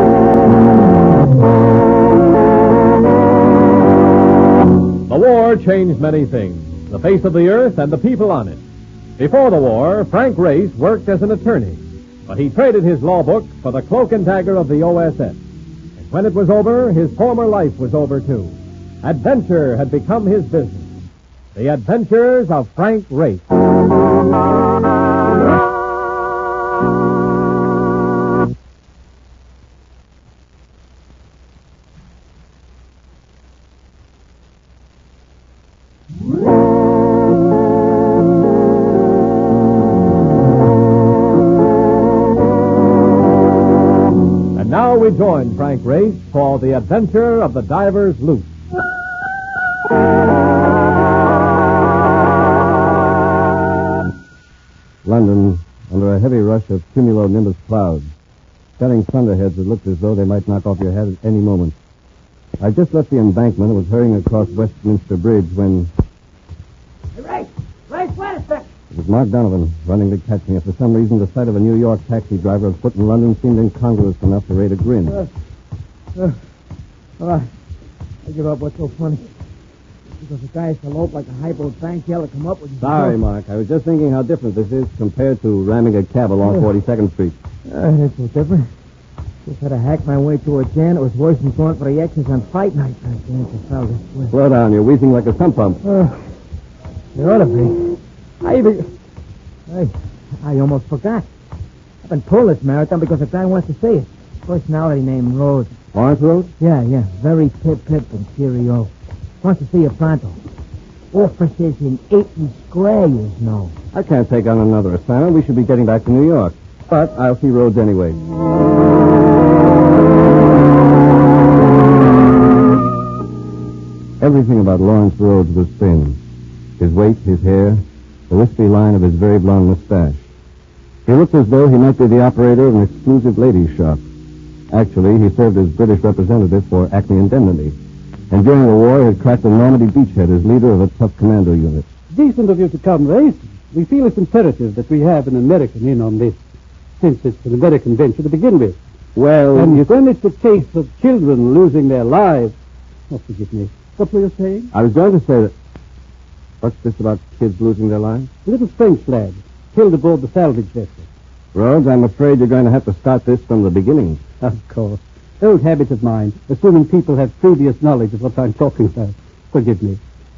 The war changed many things the face of the earth and the people on it. Before the war, Frank Race worked as an attorney, but he traded his law book for the cloak and dagger of the OSS. And when it was over, his former life was over too. Adventure had become his business. The Adventures of Frank Race. And now we join Frank Race for the adventure of the diver's loot. London, under a heavy rush of cumulonimbus clouds, setting thunderheads that looked as though they might knock off your head at any moment. I just left the embankment and was hurrying across Westminster Bridge when Hey, Ray! Ray, wait a sec! it was Mark Donovan running to catch me. For some reason, the sight of a New York taxi driver afoot in London seemed incongruous enough to raise a grin. Uh, uh, all right. I give up what's so funny. Because a guy saloped like a high-boat bank yell to come up with his Sorry, Mark. I was just thinking how different this is compared to ramming a cab along 42nd Street. Uh, that's no different. Just had to hack my way to a jam. It was worse than going for the X's on fight night. I can't just fell this way. Slow down. You're wheezing like a sump pump. Uh, it ought to be. I even... Hey, I almost forgot. I've been pulling this marathon because a guy wants to see it. Personality named Rhodes. Lawrence Rhodes? Yeah, yeah. Very pip pip and cheerio. Wants to see you pronto. Offices in Eaton Square, you know. I can't take on another assignment. We should be getting back to New York. But I'll see Rhodes anyway. Everything about Lawrence Rhodes was thin. His weight, his hair, the wispy line of his very blond mustache. He looked as though he might be the operator of an exclusive ladies' shop. Actually, he served as British representative for Acme Indemnity. And during the war, he had cracked a Normandy beachhead as leader of a tough commando unit. Decent of you to come, Race. We feel it's imperative that we have an American in on this, since it's an American venture to begin with. Well, And when it's a case of children losing their lives... Oh, forgive me. What were you saying? I was going to say that. What's this about kids losing their lives? A little French lad killed aboard the salvage vessel. Rhodes, I'm afraid you're going to have to start this from the beginning. Of course. Old habit of mine, assuming people have previous knowledge of what I'm talking about. Forgive me.